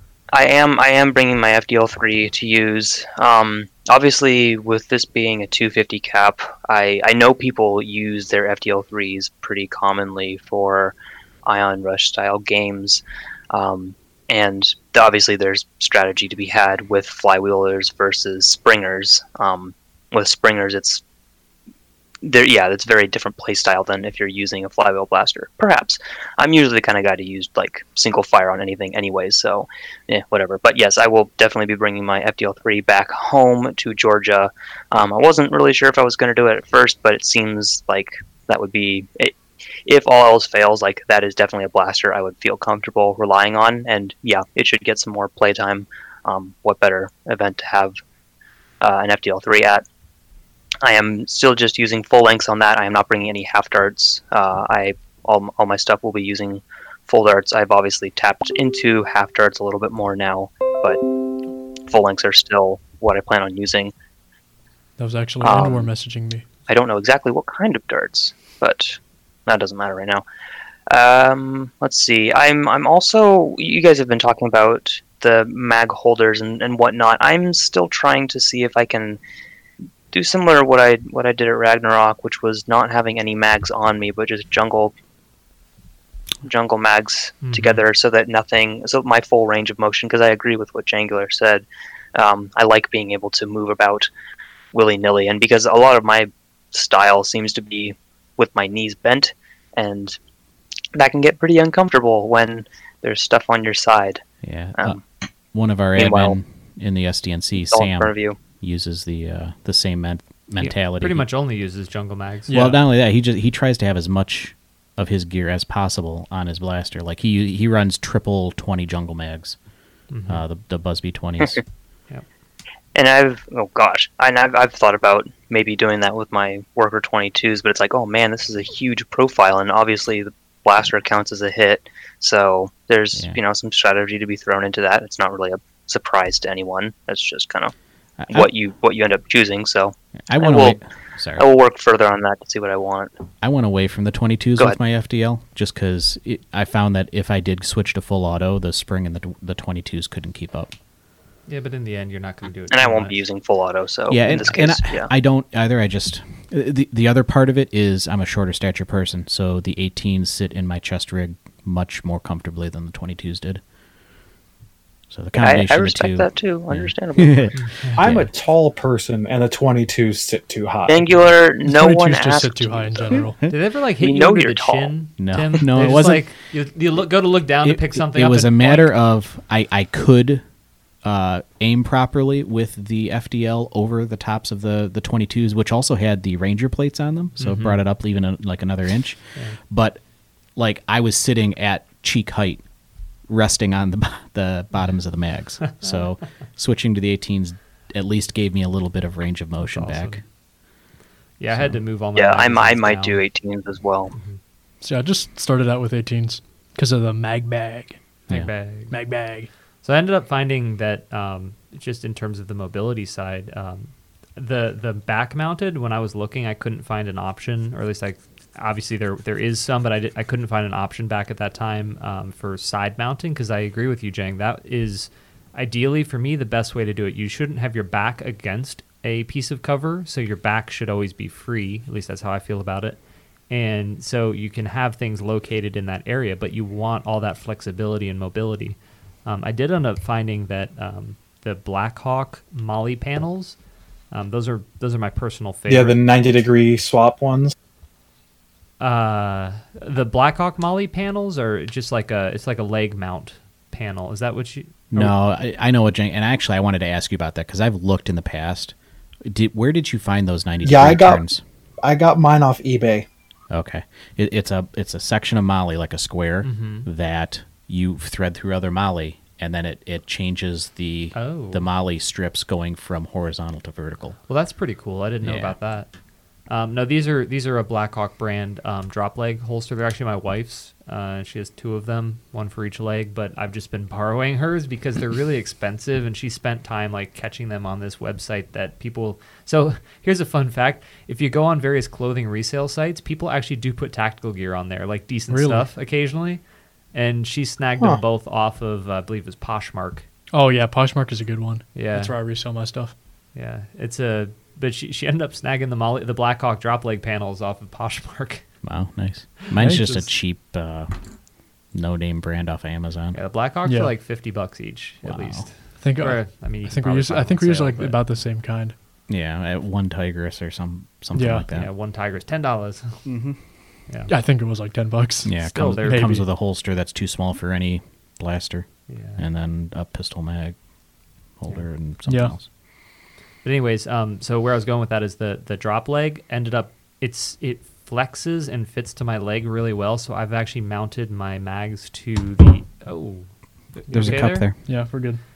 I am I am bringing my FDL three to use. Um, obviously, with this being a 250 cap, I I know people use their FDL threes pretty commonly for ion rush style games, um, and obviously there's strategy to be had with flywheelers versus springers. Um, with springers, it's there. Yeah, it's very different play style than if you're using a flywheel blaster. Perhaps I'm usually the kind of guy to use like single fire on anything, anyway. So eh, whatever. But yes, I will definitely be bringing my FDL3 back home to Georgia. Um, I wasn't really sure if I was going to do it at first, but it seems like that would be it. If all else fails, like that is definitely a blaster I would feel comfortable relying on, and yeah, it should get some more playtime. Um, what better event to have uh, an FDL3 at? I am still just using full lengths on that. I am not bringing any half darts. Uh, I all, all my stuff will be using full darts. I've obviously tapped into half darts a little bit more now, but full lengths are still what I plan on using. That was actually Um, Endor messaging me. I don't know exactly what kind of darts, but that doesn't matter right now. Um, let's see. I'm I'm also you guys have been talking about the mag holders and, and whatnot. I'm still trying to see if I can do similar to what I what I did at Ragnarok, which was not having any mags on me, but just jungle jungle mags Mhm. together so that nothing so my full range of motion because I agree with what Jangular said. Um, I like being able to move about willy nilly, and because a lot of my style seems to be with my knees bent, and that can get pretty uncomfortable when there's stuff on your side Yeah. Um, uh, one of our meanwhile- admin in the SDNC, all in Sam, front of you. uses the uh, the same men- mentality. Pretty much only uses jungle mags. Yeah. Well, not only that, he just he tries to have as much of his gear as possible on his blaster. Like he he runs triple twenty jungle mags, Mhm. uh, the the Busby twenties. and I've oh gosh, and I've I've thought about maybe doing that with my worker 22s, but it's like oh man, this is a huge profile, and obviously the blaster counts as a hit, so there's Yeah. you know some strategy to be thrown into that. It's not really a surprise to anyone. That's just kind of I, I- what you what you end up choosing. So I went will- away. Sorry, I will work further on that to see what I want. I went away from the twenty twos Go with ahead. my FDL just because I found that if I did switch to full auto, the spring and the the twenty twos couldn't keep up. Yeah, but in the end, you're not going to do it. And I too won't much. be using full auto, so Oh, yeah, in and, this case, and I, yeah. I don't either. I just the the other part of it is I'm a shorter stature person, so the 18s sit in my chest rig much more comfortably than the 22s did. So the I, combination I of respect the that too. Understandable. two. I'm Yeah. a tall person, and the 22s sit too high. Angular, no Twenty one twos just asked. sit too high in general. Did it ever like hit We you know under you're the tall. chin? No. Tim? No, it They're just wasn't- Like, you, you look, go to look down to pick something. it up was a and, matter like, of I, I could uh, aim properly with the FDL over the tops of the, the 22s, which also had the Ranger plates on them. Mm-hmm. So it brought it up even a, like another inch. But like I was sitting at cheek height, resting on the, bo- the bottoms of the mags. so switching to the 18s at least gave me a little bit of range of motion awesome. back. yeah, I had to move all my. Yeah, I, I magazines might down. do 18s as well. So yeah, I just started out with 18s because of the mag bag. Big Yeah. bag. Mag bag. So I ended up finding that um, just in terms of the mobility side, um, the the back mounted. When I was looking, I couldn't find an option, or at least I obviously there there is some, but I did, I couldn't find an option back at that time um, for side mounting because I agree with you, Jang. That is ideally for me the best way to do it. You shouldn't have your back against a piece of cover, so your back should always be free. At least that's how I feel about it. And so you can have things located in that area, but you want all that flexibility and mobility. Um, I did end up finding that um, the Blackhawk Molly panels, um, those are those are my personal favorite. yeah, the 90 degree swap ones. uh, the Blackhawk Molly panels are just like a it's like a leg mount panel. Is that what you? No, I, I know what. Jan- and actually, I wanted to ask you about that because I've looked in the past. Did, where did you find those ninety? Yeah, I degree got- turns? I got mine off eBay. Okay, it, it's a it's a section of Molly like a square Mm-hmm. that you thread through other Molly, and then it, it changes the Oh. the Molly strips going from horizontal to vertical. Well, that's pretty cool. I didn't know Yeah. about that. Um, no, these are these are a Blackhawk brand um, drop leg holster. They're actually my wife's. Uh, she has two of them, one for each leg. But I've just been borrowing hers because they're really expensive, and she spent time like catching them on this website that people. So here's a fun fact: if you go on various clothing resale sites, people actually do put tactical gear on there, like decent Really? stuff occasionally. And she snagged them both off of, uh, I believe, it was Poshmark. Oh yeah, Poshmark is a good one. Yeah. that's where I resell my stuff. Yeah, it's a. But she, she ended up snagging the Molly, the Blackhawk drop leg panels off of Poshmark. Wow, nice. Mine's Nice. just a cheap uh, no name brand off of Amazon. Yeah, the Blackhawks Yeah. are like fifty bucks each at Wow. least. I think uh, Or, I mean, you I think can we probably use find I them think on we use sale, like but- about the same kind. Yeah, at one tigress or some something Yeah. like that. yeah, one tiger's ten dollars. Yeah, I think it was like ten bucks. Yeah, it Still, comes, they're- it comes Maybe. with a holster that's too small for any blaster, Yeah. and then a pistol mag holder and something Yeah. else. But anyways, um, so where I was going with that is the the drop leg ended up it's it flexes and fits to my leg really well. So I've actually mounted my mags to the oh. you There's okay a cup there. Yeah, we're good.